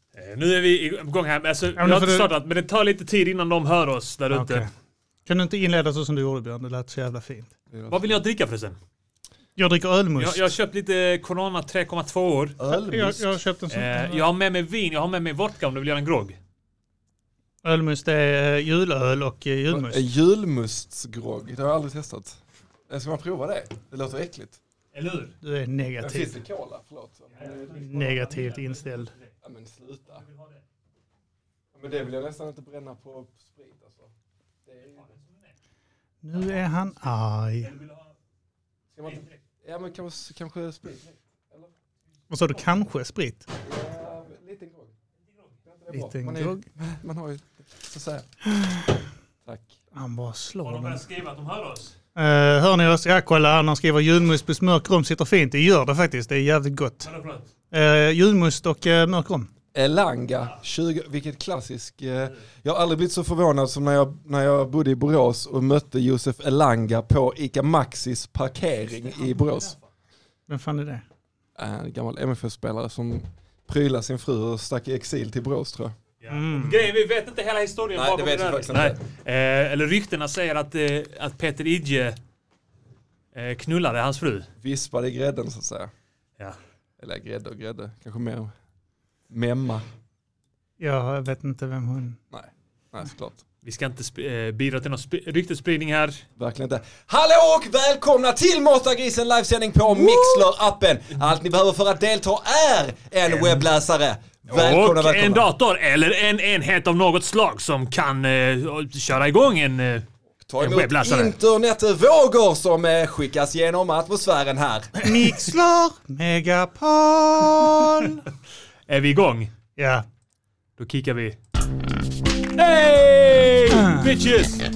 Eh, Nu är vi i- på gång här. Alltså, jag men har inte för det- startat, men det tar lite tid innan de hör oss där ute. Okej. Kan du inte inleda så som du gjorde Björn? Det lät så jävla fint. Det är Vad vill jag dricka förresten? Jag dricker ölmust. Jag, jag har köpt lite Corona 3,2 år. jag, Ölmust. jag har köpt en sån. Eh, jag har med mig vin, jag har med mig vodka om du vill göra en grogg. Ölmust är eh, julöl och eh, julmust. En julmustsgrogg, det har jag aldrig testat. Eh, Ska man prova det? Det låter äckligt. Eller hur? Du är Men Finns negativ. det cola? Förlåt. Negativt inställd. Ja, men sluta. Ja, Men det vill jag nästan inte bränna på sprit alltså. Det är... Nu är han arg. Ska man... inte- Ja men kanske, kanske sprit? Och så du kanske sprit. Ja, men liten grogg. Det är inte det Liten bra. Man är ju- grogg. Man har ju, så att säga. Tack. Han bara slår den. skriva att de hör oss? Uh, hör ni oss? Ja, kolla han skriver julmust plus mörk rom sitter fint. Det gör det faktiskt. Det är jävligt gott. Eh, julmust och eh, mörk rom. Elanga, 20, vilket klassisk. Eh, jag har aldrig blivit så förvånad som när jag, när jag bodde i Borås och mötte Josef Elanga på ICA Maxis parkering i Borås. Eh, Vem fan är det? En gammal MFF-spelare som pryglade sin fru och stack i exil till Borås tror jag. Mm. Grejen, vi vet inte hela historien Nej, bakom det vet vi där. faktiskt Nej. Eh, eller ryktena säger att, eh, att Peter Idje eh, knullade hans fru. Vispade i grädden så att säga. Ja. Eller grädde och grädde, kanske mer memma. Jag vet inte vem hon... Nej såklart. Vi ska inte sp- eh, bidra till någon sp- ryktesspridning här. Verkligen inte. Hallå och välkomna till Matargrisen livesändning på Mixler-appen. Allt ni behöver för att delta är en webbläsare. Välkomna, och välkomna. en dator eller en enhet av något slag som kan eh, köra igång en... Eh, Ta en emot webbläsare. internetvågor som eh, skickas genom atmosfären här. Mixlar Megapol. är vi igång? Ja. Då kickar vi. Hey! Bitches!